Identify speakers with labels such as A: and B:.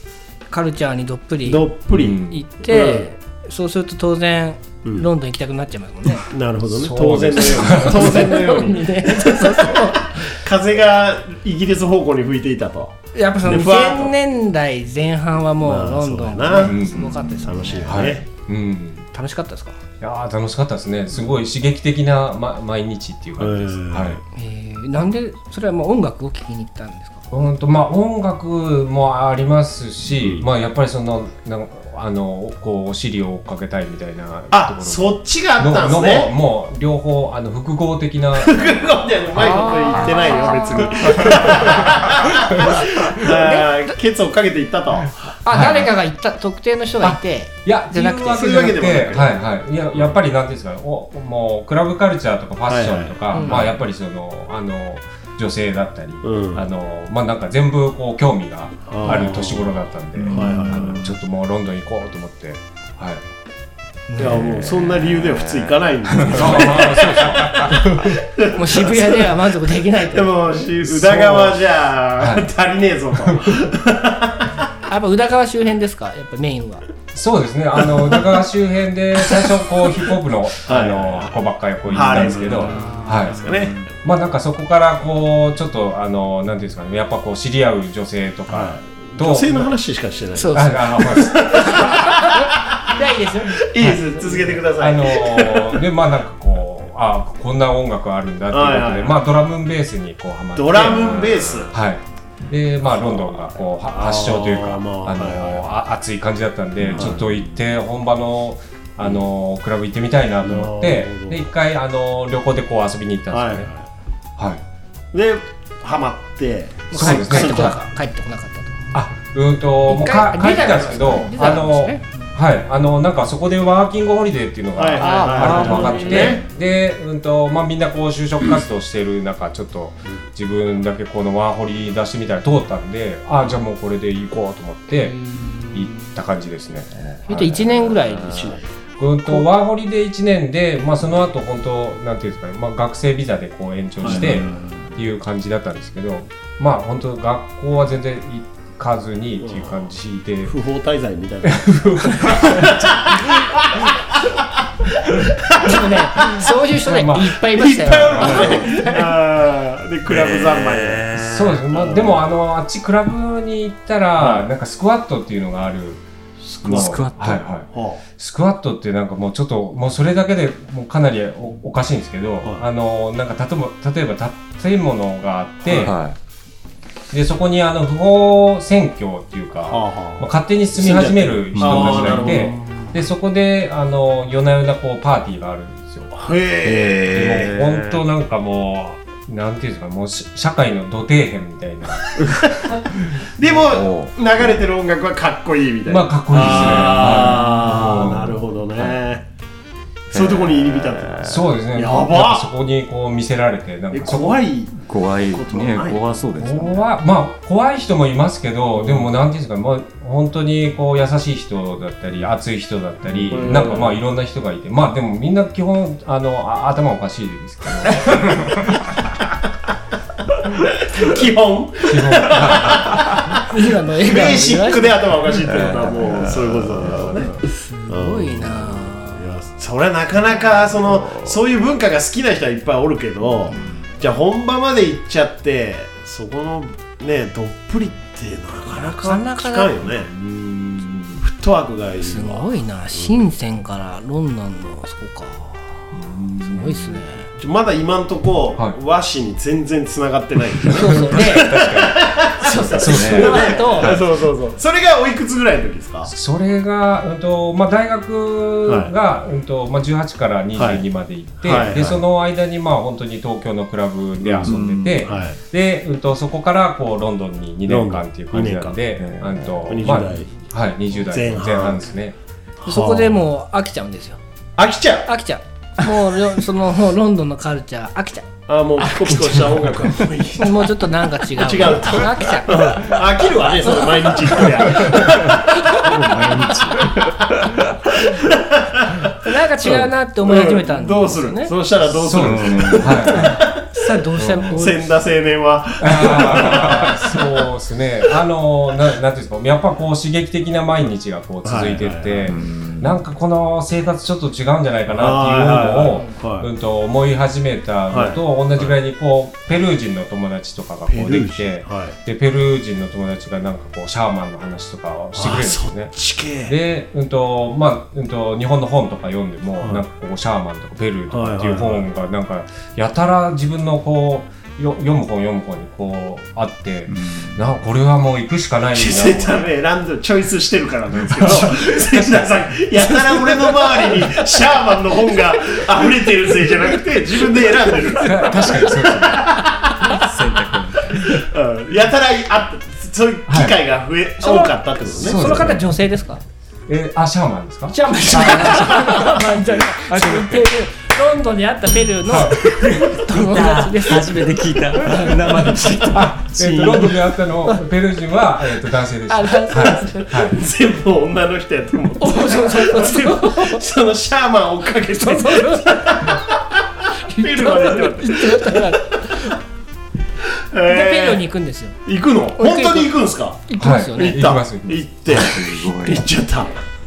A: カルチャーにどっぷり
B: どっぷり、
C: うん
A: 行って、そうすると当然、
B: ん
A: ロンドン行きたくなっちゃいますもんね。
B: なるほどね当
C: そう
B: 然
C: で
B: の
C: す
B: ように 当然のように
A: そうそうそ
B: 風がイギリス方向に吹いていたと
A: う やっぱその
B: でふわっと
A: 2000年代前半はも
B: ま
A: う
B: あ
A: ロンドン、
B: そうだな
A: ねすごかったですよね
B: 楽しいよね、
C: はいうん、
A: 楽しかったですか、
C: いやー楽しかったですねすごい刺激的な、ま、毎日っていう感じです、
B: うん
C: はい
A: えーなんでそれはもう音楽を聴きに行ったんですか
C: うんとまあ音楽もありますし、まあやっぱりそのなんあのこうお尻を追っかけたいみたいなところ
B: あそっちがあったんです
C: のの
B: ね
C: もうもう両方あの複合的 な
B: うまいこと言ってないよ別に あーケツをかけていったと
A: あ、誰かが行った特定の人がいて
C: いや、
A: じゃなくて
C: そういうわけでもな
B: そういうわけで
C: くて、
B: もな
C: はいはい。いや、やっぱりなんていうんですか、おもう、クラブカルチャーとかファッションとか、
A: はいはいうん
C: まあ、やっぱりその、あの、女性だったり、
B: うん
C: あの、まあなんか全部、こう、興味があ
B: あー
C: る年頃だったんで、
B: はいはいはい
C: あのちょっともうロンドン行こうと思って、はい。
B: いやもうそんな理由では普通行かないんですよ
C: あーそうそう
A: もう渋谷では満足できないと
B: でもし宇田川じゃ
C: はい
B: 足りねえぞと
A: やっぱ宇田川周辺ですかやっぱメインは
C: そうですね、あの、宇田川周辺で、最初、こう、ヒップホップの、あの、箱ばっかりこう行ったんですけど、
B: ハーレ
C: はい。
B: ね
C: まあなんかそこからこうちょっとあのなんていうんですかねやっぱこう知り合う女性とかと、
B: 女性の話しかしてない
A: そうそう
C: ああのそうで
A: い
C: す
A: やいいですよ
B: いいです続けてく ださ
C: あ
B: い
C: のーでまあなんかこうあこんな音楽あるんだっていうこ
B: は
C: とで、
B: いはいはい
C: まあドラムンベースにこうハマって
B: ドラムベース
C: はいでまあロンドンがこうは発祥というか
B: あー
C: あ、
B: ま
C: の
B: あはいはい
C: あ熱い感じだったんで、ちょっと行って本場のあのークラブ行ってみたいなと思っ
B: な
C: て
B: るほど
C: で一回あのー旅行でこう遊びに行った
B: は
C: んですよねはい、
B: いでハマって
C: そうですね
A: 帰ってこな
C: はい
A: か帰ってこなかった
C: あうーんともうか
A: 一
C: 帰
A: 回
C: ってたんですけど
A: 出た
C: あ
A: んです
C: の
A: ね
C: はいあのなんかそこでワーキングホリデーっていうのが、
B: はいはい
C: あ
B: は
C: る
B: い
C: ことが分かって、
B: ね
C: で、うんとまあ、みんなこう就職活動してる中ちょっと自分だけこのワーホリ出してみたら通ったんであじゃあもうこれで行こうと思って行った感じですね。
A: 見て1年ぐらいでしょ
C: うんとワーホリで1年で、まあ、その後本当なんていうんですかね、まあ、学生ビザでこう延長してっていう感じだったんですけど、まあ本当学校は全然行かずにっていう感じで、
B: 不法滞在みたいな
A: でもねそういう人ねいっ
C: まあ
A: ぱいいましたよ
B: あーでクラブ三昧で
C: そうですね、まあ、でもあのあっちクラブに行ったら、なんかスクワットっていうのがあるスク
D: ワットスクワット
C: はいはい
B: ほ
C: スクワットってなんかもうちょっともうそれだけでもうかなりおおかしいんですけど、
B: はい
C: あのなんか例えば例えば建物があって、
D: は
C: でそこにあの不法占拠っていうか、
B: うはあ
C: まあ、
B: は
C: 勝手に住み始める人たちがい
B: 住
C: てでそこであの夜な夜なこうパーティーがあるんですよ。
B: あへえ
C: でもう本当なんかもうなんていうんですかもうし社会の土底辺みたいな
B: でも流れてる音楽はかっこいいみたいな
C: まあかっこいいですね。
B: ああ
C: は
B: ないるほどね
D: い。
B: そういうところに入り浸って
C: そうですね
B: やばっ
C: なんかそこにこう見せられてなん
B: え
C: かそこ
B: 怖い
D: 怖い
B: こと
D: ね
B: ない
D: 怖そうですよね
C: 怖いまあ怖い人もいますけど、でもなんていうんですかもう本当にこう優しい人だったり熱い人だったり、
B: うん
C: なんかまあいろんな人がいてまあでもみんな基本あのあ頭おかしいですけど
B: 基本ベ
A: 今の笑顔
C: 基本
B: ーシックで頭おかしいってことはもうそういうことだろうね
A: すごいない
B: やそれはなかなかそのそういう文化が好きな人はいっぱいおるけどじゃあ本場まで行っちゃってそこのねどっぷりってなかな
A: な
B: か
A: か
B: 聞
A: な
B: か
A: か
B: んよねフットワークがいい
A: す
B: わ
A: ごいな深センからロンドンのそこかすごいっす ね
B: ちょまだ今んとこ、
C: はい
B: 和紙に全然つながってないんだよね
A: そうそうねそうそうそう
D: ね
A: その後
B: そうそうそう それがおいくつぐらいの時ですか
C: それが、うんとまあ、大学が、うんとまあ、18から
B: はい
C: 22まで行って、
B: はいはい
C: でその間にまあ本当に東京のクラブで遊んでて、
B: はい
C: で、うん、とそこからこうロンドンに2年間っていう感じなんで、うんと
B: 20
C: まあ
B: 代
C: はい、20代
B: 前
C: の
B: 半
C: 前半ですね。
A: そこでもう飽きちゃうんですよ
B: 飽きちゃう
A: 飽きちゃうもう ロそのもうロンドンのカルチャー飽きちゃ
B: あもうピコピコした 音楽はもういい
A: うもうちょっとなんか違う
B: 違う
A: 飽きちゃう
B: 飽きるわねその毎日行ってりゃ
A: なんか違うなって思い始めたんですよ
B: どう
A: ね
B: するそうしたらどうする
C: そうですね。はい。
A: さあどうしたらどう
B: 千田青年は
C: あー そうですね。あのななんていうんですか、やっぱこう刺激的な毎日がこう続いて
B: はい
C: っ
B: はい
C: て、なんかこの生活ちょっと違うんじゃないかなっていう
B: はいはいはい
C: の
B: はい
C: をうんと思い始めたのと同じぐらいにこうペルー人の友達とかがこうできて、
B: はい
C: でペルー人の友達がなんかこうシャーマンの話とかをしてくれるんですね。
B: 地形
C: で、うんとまあうん、と日本の本とか読んでも、
B: はい
C: なんかこうシャーマンとかペルーとかっていう
B: はいはいはい
C: 本がなんかやたら自分のこうよ読む本読む本にこうあって、なこれはもう行くしかない
B: 気
C: な
B: づいたね選んでチョイスしてるからなんですけど千田さんやたら俺の周りにシャーマンの本が溢れてるせいじゃなくて自分で選んでる、
C: た確かにそうですね
B: うん、やたらあそういう機会が増え、
A: その
B: 多かったってことね
C: そう
A: その方女性ですか
C: えあシャーマンですか
A: じゃあまあじゃあまあじゃあペルーロンドンにあったペルーの友達です
D: 初めて聞いた生で知った
C: あ、えー、とロンドンで会ったのペルー人は、えー、と男性でした
A: あ
C: はい
A: 男
C: はい
B: 全部女の人やと思って
A: そうそうそうそう
B: 全部そのシャーマンを追っかけてペルーまで行ってもらって
A: でペ
B: え
A: ルー
B: ー
A: に行くんですよ
B: 行くの本当に行くんですか
A: 行きますよね、
C: はい
B: 行った
C: 行きます
B: 行って行っちゃった